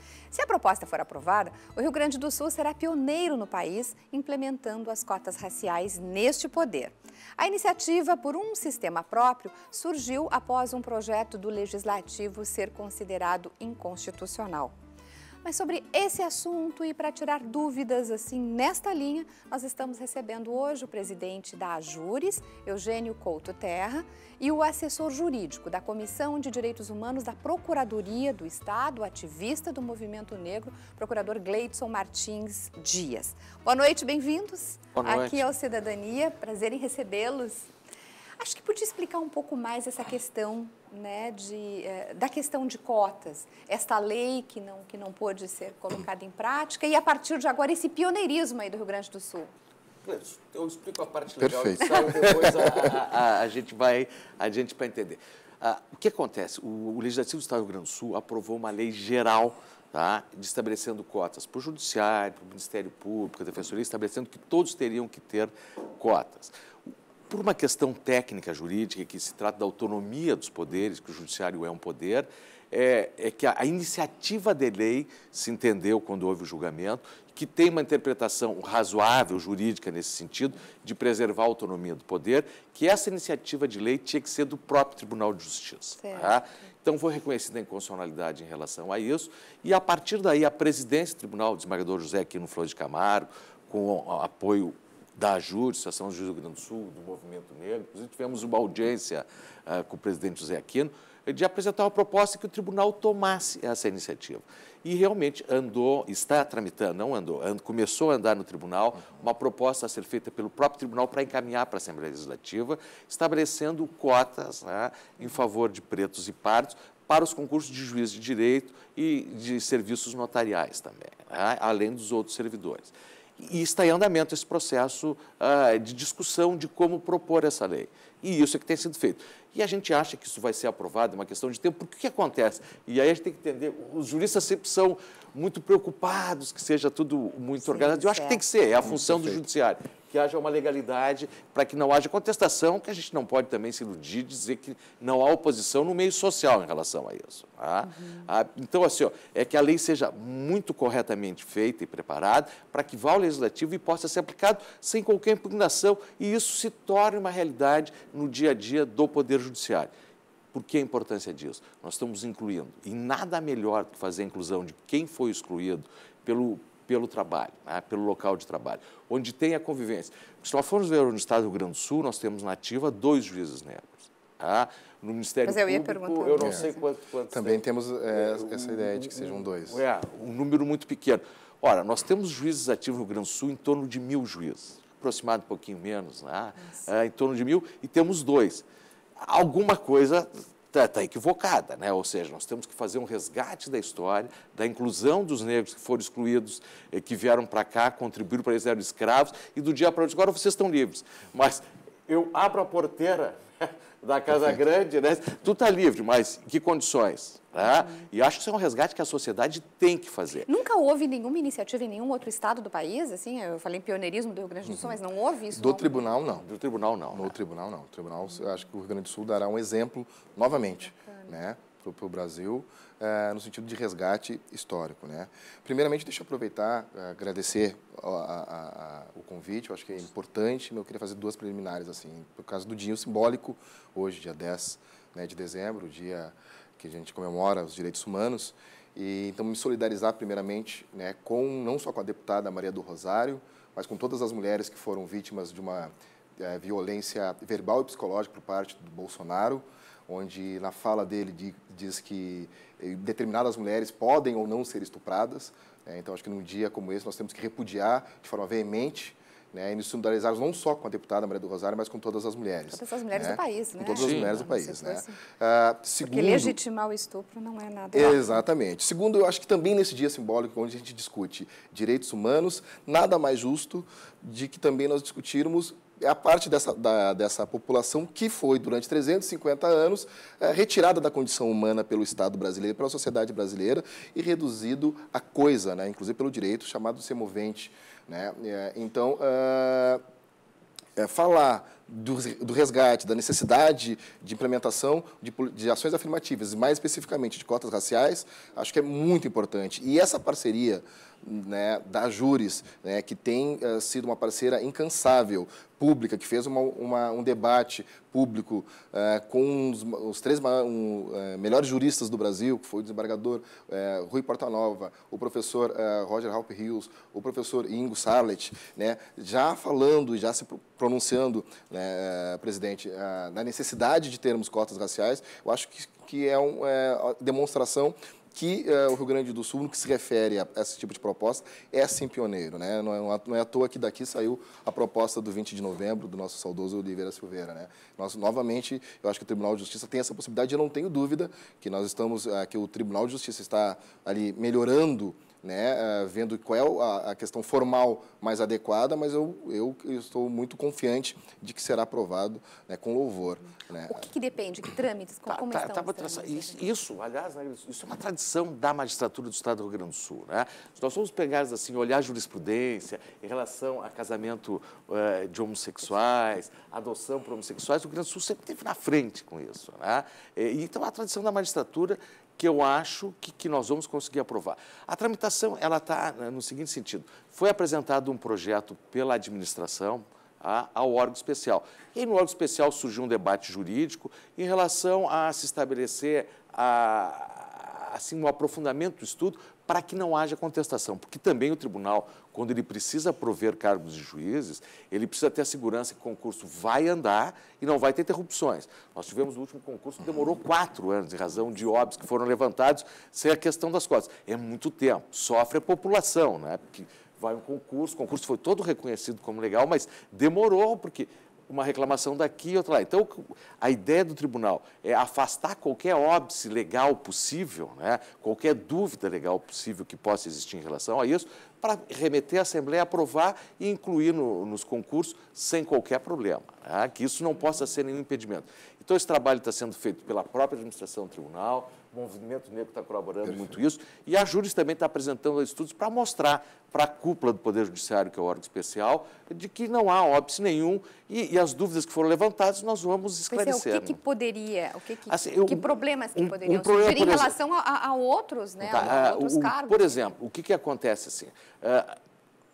Se a proposta for aprovada, o Rio Grande do Sul será pioneiro no país implementando as cotas raciais neste poder. A iniciativa por um sistema próprio surgiu após um projeto do legislativo ser considerado inconstitucional. Mas sobre esse assunto e para tirar dúvidas assim nesta linha, nós estamos recebendo hoje o presidente da Ajures, Eugênio Couto Terra, e o assessor jurídico da Comissão de Direitos Humanos da Procuradoria do Estado, ativista do Movimento Negro, procurador Gleidson Martins Dias. Boa noite, bem-vindos aqui ao Cidadania. Prazer em recebê-los. Acho que podia explicar um pouco mais essa questão né, de, eh, da questão de cotas, esta lei que não, que não pôde ser colocada em prática e, a partir de agora, esse pioneirismo aí do Rio Grande do Sul. Eu explico a parte legal Perfeito. e depois a, a, a, gente vai, a gente vai entender. Ah, o que acontece? O, o Legislativo do Estado do Rio Grande do Sul aprovou uma lei geral tá, de estabelecendo cotas para o Judiciário, para o Ministério Público, a Defensoria, estabelecendo que todos teriam que ter cotas por uma questão técnica jurídica, que se trata da autonomia dos poderes, que o judiciário é um poder, é, é, que a, a, iniciativa de lei se entendeu quando houve o julgamento, que tem uma interpretação razoável jurídica nesse sentido, de preservar a autonomia do poder, que essa iniciativa de lei tinha que ser do próprio Tribunal de Justiça. Tá? Então, foi reconhecida a inconstitucionalidade em relação a isso, e a partir daí, a presidência do Tribunal, o desembargador José aqui no Flor de Camargo, com apoio da AJUR, Associação do Rio Grande do Sul, do Movimento Negro. Inclusive, tivemos uma audiência uh, com o presidente José Aquino, de apresentar uma proposta que o tribunal tomasse essa iniciativa. E realmente andou, está tramitando, não andou, and, começou a andar no tribunal uma proposta a ser feita pelo próprio tribunal para encaminhar para a Assembleia Legislativa, estabelecendo cotas né, em favor de pretos e pardos para os concursos de juiz de direito e de serviços notariais também, né, além dos outros servidores. E está em andamento esse processo uh, de discussão de como propor essa lei. E isso é que tem sido feito. E a gente acha que isso vai ser aprovado, é uma questão de tempo, porque o que acontece? E aí a gente tem que entender, os juristas sempre são muito preocupados que seja tudo muito Sim, organizado. Eu acho que tem que ser, é a função do judiciário que haja uma legalidade, para que não haja contestação, que a gente não pode também se iludir dizer que não há oposição no meio social em relação a isso. Tá? Uhum. Ah, então, assim, ó, é que a lei seja muito corretamente feita e preparada para que vá ao legislativo e possa ser aplicado sem qualquer impugnação e isso se torne uma realidade no dia a dia do Poder Judiciário. Por que a importância disso? Nós estamos incluindo, e nada melhor do que fazer a inclusão de quem foi excluído pelo, pelo trabalho, né, pelo local de trabalho, onde tem a convivência. Se nós formos ver no estado do Rio Grande do Sul, nós temos na ativa dois juízes negros. Tá? No Ministério Mas eu ia Público, eu não é. sei quantos, quantos Também tem. temos é, essa ideia de que sejam dois. É, um número muito pequeno. Ora, nós temos juízes ativos no Rio Grande do Sul em torno de mil juízes, aproximado um pouquinho menos, né? É, em torno de mil, e temos dois. Alguma coisa está tá equivocada, né? ou seja, nós temos que fazer um resgate da história, da inclusão dos negros que foram excluídos, eh, que vieram para cá, contribuíram para eles eram escravos, e do dia para noite, agora vocês estão livres. Mas eu abro a porteira da Casa Grande, né? tu está livre, mas em que condições? Tá? Uhum. E acho que isso é um resgate que a sociedade tem que fazer. Nunca houve nenhuma iniciativa em nenhum outro estado do país? Assim, eu falei em pioneirismo do Rio Grande do Sul, uhum. mas não houve isso? Do tribunal, não. Do tribunal, não. No né? tribunal, não. O tribunal, eu acho que o Rio Grande do Sul dará um exemplo novamente né, para o Brasil, é, no sentido de resgate histórico. Né? Primeiramente, deixa eu aproveitar, é, agradecer a, a, a, o convite, eu acho que é importante, eu queria fazer duas preliminares, assim, por causa do dia simbólico, hoje, dia 10 né, de dezembro, dia que a gente comemora os direitos humanos. E, então, me solidarizar primeiramente né, com, não só com a deputada Maria do Rosário, mas com todas as mulheres que foram vítimas de uma é, violência verbal e psicológica por parte do Bolsonaro, onde na fala dele diz que eh, determinadas mulheres podem ou não ser estupradas. Né? Então, acho que num dia como esse nós temos que repudiar de forma veemente né, e nos solidarizarmos não só com a deputada Maria do Rosário, mas com todas as mulheres. Todas as mulheres né? do país, né? Com todas as mulheres do país, né? Assim. Uh, segundo... Porque legitimar o estupro não é nada. Exatamente. Segundo, eu acho que também nesse dia simbólico, onde a gente discute direitos humanos, nada mais justo de que também nós discutirmos é a parte dessa, da, dessa população que foi, durante 350 anos, é, retirada da condição humana pelo Estado brasileiro, pela sociedade brasileira e reduzido a coisa, né? inclusive pelo direito chamado semovente. Né? É, então, uh, é, falar do, do, resgate, da necessidade de implementação de, de, ações afirmativas, mais especificamente de cotas raciais, acho que é muito importante. E essa parceria né, da Júris, né, que tem uh, sido uma parceira incansável, pública, que fez uma, uma, um debate público uh, com os, os três um, uh, melhores juristas do Brasil, que foi o desembargador Rui Portanova, o professor Roger Halpe Hills, o professor Ingo Sarlet, né, já falando e já se pronunciando, né, presidente, na necessidade de termos cotas raciais, eu acho que, que é uma é, demonstração que o Rio Grande do Sul, no que se refere a esse tipo de proposta, é sim pioneiro. Né? Não, é, não é à toa que daqui saiu a proposta do 20 de novembro do nosso saudoso Oliveira Silveira. Né? Nós, novamente, eu acho que o Tribunal de Justiça tem essa possibilidade, eu não tenho dúvida que nós estamos, que o Tribunal de Justiça está ali melhorando né, uh, vendo qual é a, questão formal mais adequada, mas eu, eu, estou muito confiante de que será aprovado né, com louvor. Né. O que, que, depende? Que trâmites? Como, tá, como tá, estão tá, isso, isso, aliás, né, isso é uma tradição da magistratura do Estado do Rio Grande do Sul. Né? Se nós formos pegar, assim, olhar a jurisprudência em relação a casamento uh, de homossexuais, adoção por homossexuais, o Rio Grande do Sul sempre esteve na frente com isso. Né? E, então, a tradição da magistratura que eu acho que, que nós vamos conseguir aprovar. A tramitação ela está né, no seguinte sentido: foi apresentado um projeto pela administração ao órgão especial. E no órgão especial surgiu um debate jurídico em relação a se estabelecer a, assim, um aprofundamento do estudo para que não haja contestação, porque também o tribunal, quando ele precisa prover cargos de juízes, ele precisa ter a segurança que o concurso vai andar e não vai ter interrupções. Nós tivemos o último concurso que demorou quatro anos, em razão de óbitos que foram levantados, sem a questão das cotas. É muito tempo, sofre a população, né? porque vai um concurso, o concurso foi todo reconhecido como legal, mas demorou, porque uma reclamação daqui e outra lá. Então, a ideia do tribunal é afastar qualquer óbice legal possível, né? qualquer dúvida legal possível que possa existir em relação a isso, para remeter à Assembleia, aprovar e incluir no, nos concursos sem qualquer problema, né? que isso não possa ser nenhum impedimento. Então, esse trabalho está sendo feito pela própria administração do tribunal, o movimento negro está colaborando Perfeito. muito isso, e a Júris também está apresentando estudos para mostrar para a cúpula do Poder Judiciário, que é o órgão especial, de que não há óbice nenhum e, e as dúvidas que foram levantadas nós vamos esclarecer. É, o que, que poderia, o que, que, assim, eu, que problemas que um, poderiam um problema, surgir em relação a, a, outros, né, tá, a outros o, cargos? Por exemplo, o que, que acontece assim? Uh,